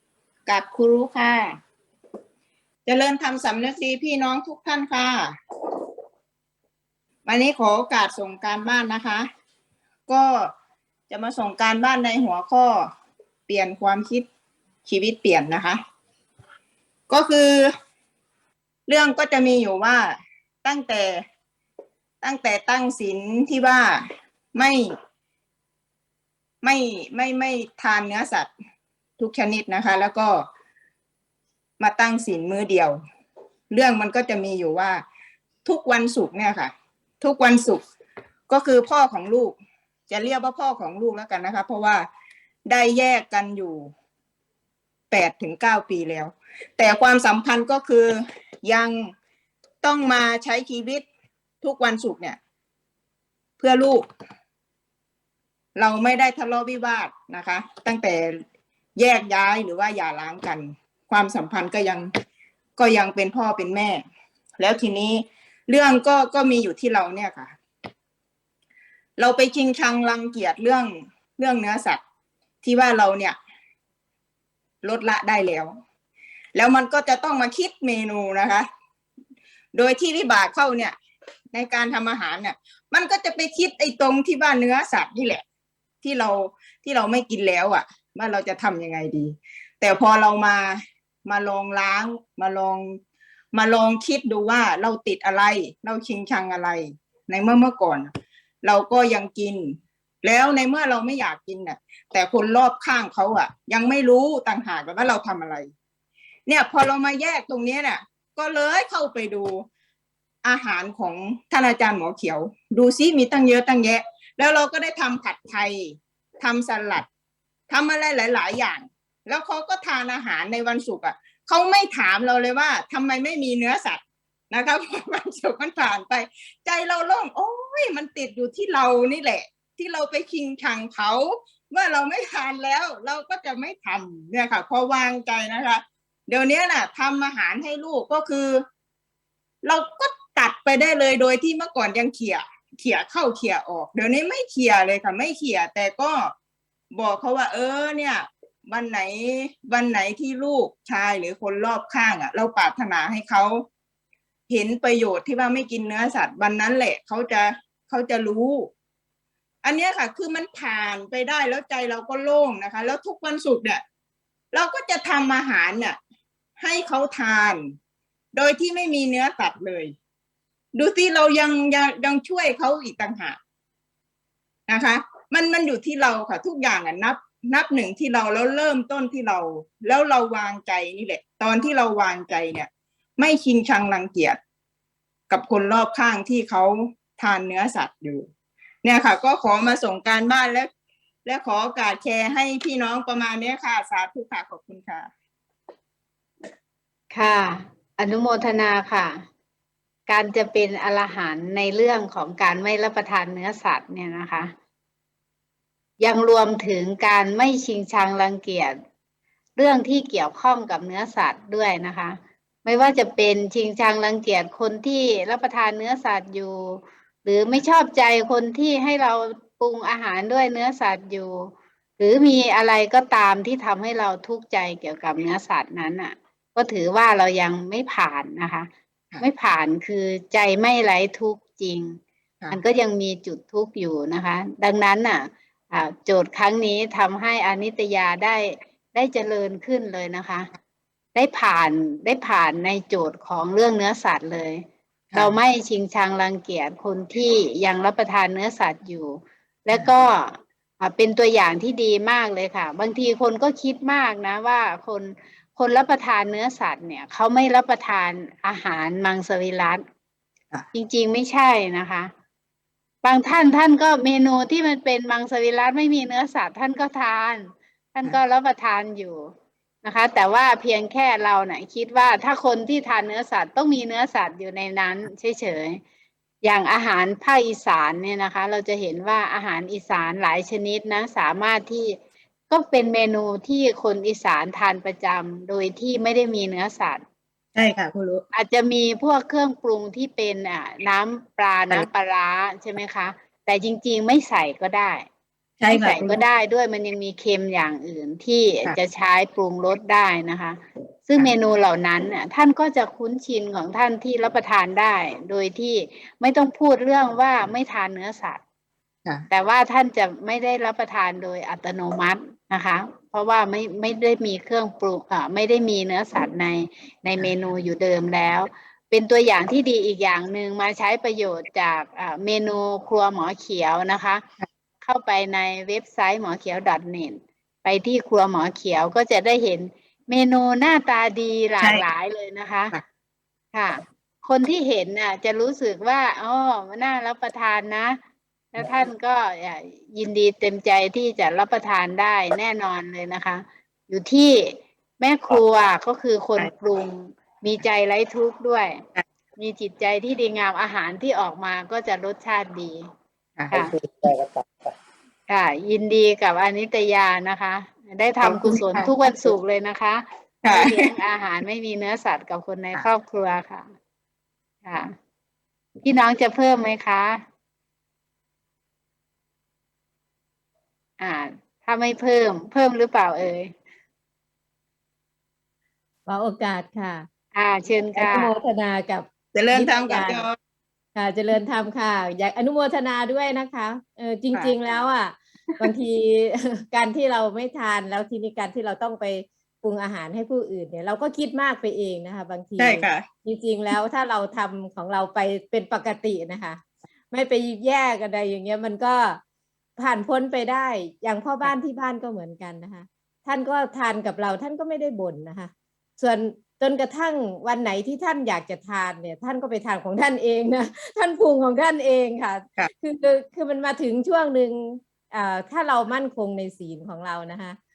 กับครูรู้ค่ะเจริญธรรมสำนึกดีพี่น้องทุกท่านค่ะ วันนี้ขอโอกาสส่งการบ้านนะคะ ก็จะมาส่งการบ้านในหัวข้อ เปลี่ยนความคิดชีวิตเปลี่ยนนะคะ ก็คือ เรื่องก็จะมีอยู่ว่าตั้งแต่ตั้งแต่ตั้งศีลที่ว่าไม่ ไม่ไม่ไม่ทานเนื้อสัตว์ทุกชนิดนะคะ แล้วก็มาตั้งศีลมือเดียว เรื่องมันก็จะมีอยู่ว่า ทุกวันศุกร์เนี่ยค่ะ ทุกวันศุกร์ก็คือพ่อของลูก จะเรียกว่าพ่อของลูกแล้วกันนะคะ เพราะว่าได้แยกกันอยู่แปดถึงเก้าปีแล้ว แต่ความสัมพันธ์ก็คือยังต้องมาใช้ชีวิตทุกวันศุกร์เนี่ย เพื่อลูก เราไม่ได้ทะเลาะวิวาทนะคะ ตั้งแต่แยกย้ายหรือว่าหย่าร้างกัน ความสัมพันธ์ก็ยังก็ยังเป็นพ่อเป็นแม่ แล้วทีนี้เรื่องก็ก็มีอยู่ที่เราเนี่ยค่ะ เราไปชิงชังรังเกียจเรื่องเรื่องเนื้อสัตว์ ที่ว่าเราเนี่ย ลดละได้แล้ว แล้วมันก็จะต้องมาคิดเมนูนะคะ โดยที่วิบากเข้าเนี่ย ในการทำอาหารเนี่ย มันก็จะไปคิดไอ้ตรงที่ว่าเนื้อสัตว์นี่แหละ ที่เราที่เราไม่กินแล้วอะ่ะว่าเราจะทำยังไงดี แต่พอเรามามาลองล้างมาลอง มาลองคิดดูว่าเราติดอะไร เราชิงชังอะไร ในเมื่อเมื่อก่อน เราก็ยังกิน แล้วในเมื่อเราไม่อยากกินน่ะ แต่คนรอบข้างเขาอะ ยังไม่รู้ต่างหากว่าเราทำอะไร เนี่ยพอเรามาแยกตรงนี้เนี่ยก็เลยเข้าไปดูอาหารของท่านอาจารย์หมอเขียว ดูซิมีตั้งเยอะตั้งแยะ แล้วเราก็ได้ทำผัดไทยทำสลัดทำอะไรหลาย ๆ อย่าง แล้วเขาก็ทานอาหารในวันศุกร์อะเขาไม่ถามเราเลยว่าทำไมไม่มีเนื้อสัตว์นะคะพอวันศุกร์มันผ่านไป ใจเราโล่งโอ้ยมันติดอยู่ที่เรานี่แหละ ที่เราไปคิงชังเขาเมื่อเราไม่ทานแล้วเราก็จะไม่ทำเนี่ยค่ะพอวางใจนะคะ เดี๋ยวนี้น่ะทำอาหารให้ลูกก็คือ เราก็ตัดไปได้เลยโดยที่เมื่อก่อนยังเขี่ย เขี่ยเข้าเขี่ยออก เดี๋ยวนี้ไม่เขี่ยเลยค่ะ ไม่เขี่ยแต่ก็บอกเขาว่า เออ เนี่ย วันไหนวันไหนที่ลูกชายหรือคนรอบข้างอะ เราปรารถนาให้เขาเห็นประโยชน์ที่ว่าไม่กินเนื้อสัตว์วันนั้นแหละเขาจะเขาจะรู้ อันนี้ค่ะ คือมันผ่านไปได้แล้วใจเราก็โล่งนะคะ แล้วทุกวันศุกร์เนี่ย เราก็จะทำอาหารเนี่ยให้เขาทาน โดยที่ไม่มีเนื้อสัตว์เลย ดูสิเรายังยังยังช่วยเขาอีกต่างหากนะคะ มันมันอยู่ที่เราค่ะ ทุกอย่างอะนับ นับหนึ่งที่เราแล้วเริ่มต้นที่เรา แล้วเราวางใจนี่แหละ ตอนที่เราวางใจเนี่ย ไม่ชิงชังรังเกียจกับคนรอบข้างที่เขาทานเนื้อสัตว์อยู่ เนี่ยค่ะ ก็ขอมาส่งการบ้านและและขอโอกาสแชร์ให้พี่น้องประมาณนี้ค่ะ สาธุค่ะขอบคุณค่ะ ค่ะ อนุโมทนาค่ะ การจะเป็นอรหันต์ในเรื่องของการไม่รับประทานเนื้อสัตว์เนี่ยนะคะ ยังรวมถึงการไม่ชิงชังรังเกียจเรื่องที่เกี่ยวข้องกับเนื้อสัตว์ด้วยนะคะ ไม่ว่าจะเป็นชิงชังรังเกียจคนที่รับประทานเนื้อสัตว์อยู่ หรือไม่ชอบใจคนที่ให้เราปรุงอาหารด้วยเนื้อสัตว์อยู่ หรือมีอะไรก็ตามที่ทำให้เราทุกข์ใจเกี่ยวกับเนื้อสัตว์นั้นอะ ก็ถือว่าเรายังไม่ผ่านนะคะค่ะ ไม่ผ่านคือใจไม่ไร้ทุกข์จริงค่ะมันก็ยังมีจุดทุกข์อยู่นะคะ ดังนั้นน่ะอ่าโจทย์ครั้งนี้ทำให้อานิตยาได้ได้เจริญขึ้นเลยนะคะ ได้ผ่านได้ผ่านในโจทย์ของเรื่องเนื้อสัตว์เลยค่ะเราไม่ชิงชังรังเกียจคนที่ยังรับประทานเนื้อสัตว์อยู่ และก็อ่าเป็นตัวอย่างที่ดีมากเลยค่ะ บางทีคนก็คิดมากนะว่าคน คนรับประทานเนื้อสัตว์เนี่ยเขาไม่รับประทานอาหารมังสวิรัตค่ะจริงๆไม่ใช่นะคะ บางท่านท่านก็เมนูที่มันเป็นมังสวิรัตไม่มีเนื้อสัตว์ท่านก็ทาน ท่านก็รับประทานอยู่นะคะ แต่ว่าเพียงแค่เราเนะ่ยคิดว่าถ้าคนที่ทานเนื้อสัตว์ต้องมีเนื้อสัตว์อยู่ในนั้นเฉยๆอย่างอาหารภาคอีสานเนี่ยนะคะ เราจะเห็นว่าอาหารอีสานหลายชนิดนะสามารถที่ ก็เป็นเมนูที่คนอีสานทานประจำโดยที่ไม่ได้มีเนื้อสัตว์ ใช่ค่ะคุณรู้อาจจะมีพวกเครื่องปรุงที่เป็นอ่าน้ำปลาน้ำปลาร้าใช่ไหมคะ แต่จริง ๆ ไม่ใส่ก็ได้ใช่ไม่ค่ะใส่ก็ได้ด้วยมันยังมีเค็มอย่างอื่นที่ค่ะจะใช้ปรุงรสได้นะคะ ซึ่งค่ะเมนูเหล่านั้นน่ะท่านก็จะคุ้นชินของท่านที่รับประทานได้ โดยที่ไม่ต้องพูดเรื่องว่าไม่ทานเนื้อสัตว์ค่ะ แต่ว่าท่านจะไม่ได้รับประทานโดยอัตโนมัตินะคะ เพราะว่าไม่ไม่ได้มีเครื่องปรุงอ่าไม่ได้มีเนื้อสัตว์ในในเมนูอยู่เดิมแล้ว เป็นตัวอย่างที่ดีอีกอย่างหนึ่งมาใช้ประโยชน์จากอ่าเมนูครัวหมอเขียวนะคะ เข้าไปในเว็บไซต์หมอเขียว .net ไปที่ครัวหมอเขียวก็จะได้เห็นเมนูหน้าตาดีหลากหลายเลยนะคะ ค่ะค่ะคนที่เห็นน่ะ จะรู้สึกว่าอ๋อน่ารับประทานนะ แล้วท่านก็อะยินดีเต็มใจที่จะรับประทานได้แน่นอนเลยนะคะ อยู่ที่แม่ครัวก็คือคนปรุงมีใจไร้ทุกข์ด้วยค่ะมีจิตใจที่ดีงามอาหารที่ออกมาก็จะรสชาติดีค่ะค่ะค่ะยินดีกับอนิตยานะคะ ได้ขอบทำคุกุณศลค่ะทุกวันศุกร์เลยนะคะค่ะได้เลี้ยงอาหารไม่มีเนื้อสัตว์กับคนในค่ะครอบครัวค่ะ ค่ะพี่น้องจะเพิ่มไหมคะ อ่า ถ้าไม่เพิ่ม เพิ่มหรือเปล่าเอ่ยขอโอกาสค่ะ อ่า เชิญอค่ะนุโมทนากับ เจะเริ่มทำกับนิตโยยาค่ะเจริญธรรมค่ะ อยากอนุโมทนาด้วยนะคะเออจริง ๆแล้วอะ บางที การที่เราไม่ทานแล้วทีนี้การที่เราต้องไปปรุงอาหารให้ผู้อื่นเนี่ย เราก็คิดมากไปเองนะคะ บางที ใช่ค่ะ จริงๆแล้วถ้าเราทำของเราไปเป็นปกตินะคะ ไม่ไปแยกอะไรอย่างเงี้ยมันก็ ผ่านพ้นไปได้ อย่างพ่อบ้านที่บ้านก็เหมือนกันนะคะ ท่านก็ทานกับเราท่านก็ไม่ได้บ่นนะคะ ส่วนจนกระทั่งวันไหนที่ท่านอยากจะทานเนี่ย ท่านก็ไปทานของท่านเองนะท่านปรุงของท่านเองค่ะค่ะคือคือคือมันมาถึงช่วงหนึ่งอ่าถ้าเรามั่นคงในศีลของเรานะคะ